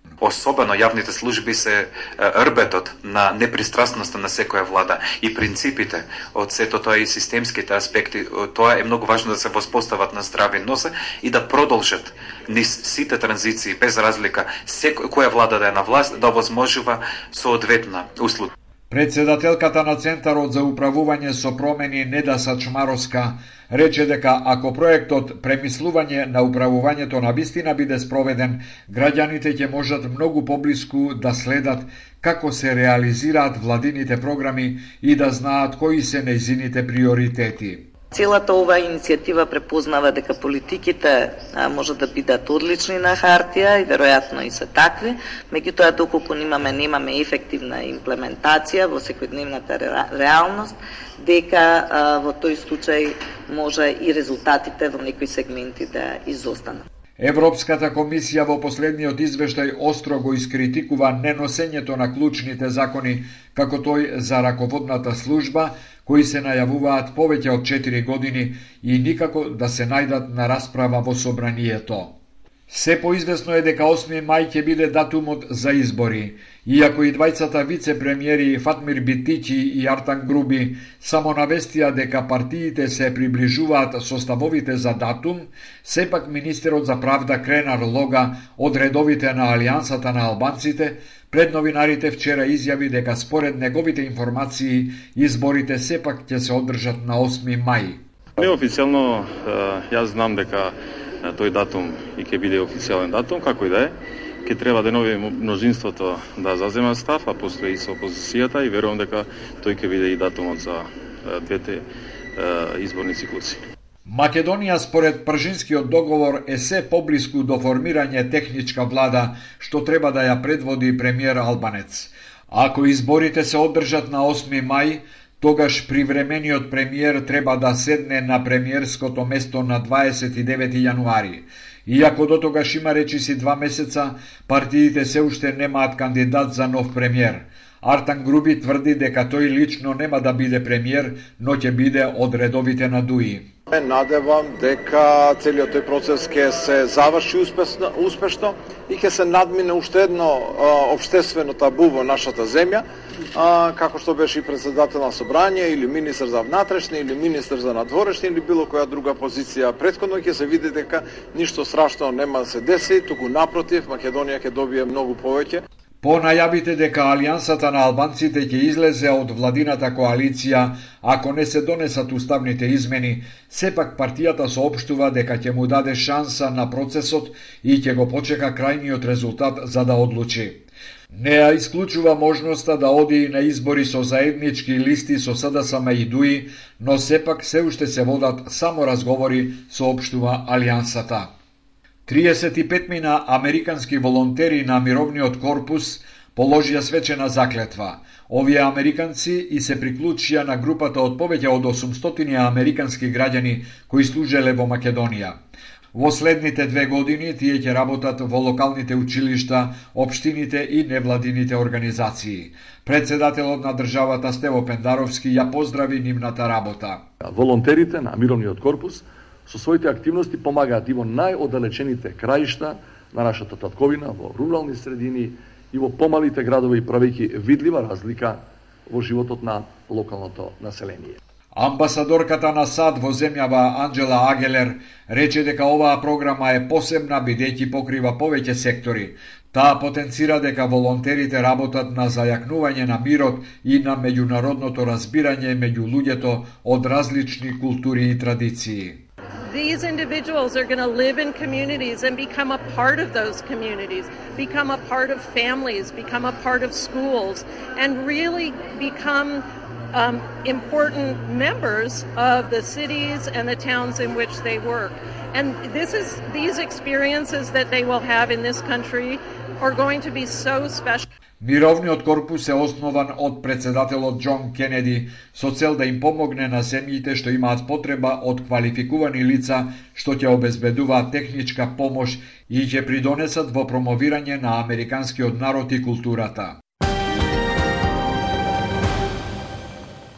Особено јавните служби се рбетот на непристрасноста на секоја влада и принципите од сето тоа и системските аспекти, тоа е многу важно да се воспостават на здрави носа и да продолжат низ сите транзиции без разлика секоја влада да е на власт да возможува соодветна услуга. Председателката на Центарот за управување со промени Неда Сачмаровска рече дека ако проектот премислување на управувањето на вистина биде спроведен, граѓаните ќе можат многу поблиску да следат како се реализираат владините програми и да знаат кои се нејзините приоритети. Целата оваа иницијатива препознава дека политиките а, може да бидат одлични на хартија и веројатно и се такви, меѓутоа доколку немаме немаме ефективна имплементација во секојдневната реалност, дека а, во тој случај може и резултатите во некои сегменти да изостанат. Европската комисија во последниот извештај остро го искритикува неносењето на клучните закони, како тој за раководната служба, кои се најавуваат повеќе од 4 години и никако да се најдат на расправа во собранието. Се поизвестно е дека 8 мај ќе биде датумот за избори, иако и двајцата вице-премиери Фатмир Битичи и Артан Груби само навестија дека партиите се приближуваат составовите за датум, сепак министерот за правда Кренар Лога од редовите на Алијансата на албанците пред новинарите вчера изјави дека според неговите информации изборите сепак ќе се одржат на 8 мај. Неофицијално јас знам дека тој датум и ќе биде официјален датум, како и да е. Ке треба да денови множинството да зазема став, а после и со опозицијата и верувам дека тој ќе биде и датумот за двете изборни циклуси. Македонија според пржинскиот договор е се поблиску до формирање техничка влада што треба да ја предводи премиер Албанец. Ако изборите се одржат на 8 мај, тогаш привремениот премиер треба да седне на премиерското место на 29 јануари. Иако до тогаш има речиси два месеца, партиите се уште немаат кандидат за нов премиер. Артан Груби тврди дека тој лично нема да биде премиер, но ќе биде од редовите на ДУИ. Надевам дека целиот тој процес ќе се заврши успешно, успешно и ќе се надмине уште едно а, обштествено табу во нашата земја, а, како што беше и председател на собрање или министер за внатрешни или министер за надворешни или било која друга позиција предходно ќе се види дека ништо страшно нема да се деси, туку напротив Македонија ќе добие многу повеќе. По најавите дека Алијансата на албанците ќе излезе од владината коалиција ако не се донесат уставните измени, сепак партијата соопштува дека ќе му даде шанса на процесот и ќе го почека крајниот резултат за да одлучи. Не ја исклучува можноста да оди на избори со заеднички листи со СДСМ и ДУИ, но сепак се уште се водат само разговори, соопштува Алијансата. 35 мина американски волонтери на мировниот корпус положија свечена заклетва. Овие американци и се приклучија на групата од повеќе од 800 американски граѓани кои служеле во Македонија. Во следните две години тие ќе работат во локалните училишта, општините и невладините организации. Председателот на државата Стево Пендаровски ја поздрави нивната работа. Волонтерите на Мировниот корпус со своите активности помагаат и во најодалечените краишта на нашата татковина, во рурални средини и во помалите градови, правејќи видлива разлика во животот на локалното население. Амбасадорката на САД во земјава Анджела Агелер рече дека оваа програма е посебна бидејќи покрива повеќе сектори. Таа потенцира дека волонтерите работат на зајакнување на мирот и на меѓународното разбирање меѓу луѓето од различни култури и традиции. These individuals are going to live in communities and become a part of those communities, become a part of families, become a part of schools, and really become um, important members of the cities and the towns in which they work. And this is these experiences that they will have in this country are going to be so special. Мировниот корпус е основан од председателот Џон Кенеди со цел да им помогне на земјите што имаат потреба од квалификувани лица што ќе обезбедуваат техничка помош и ќе придонесат во промовирање на американскиот народ и културата.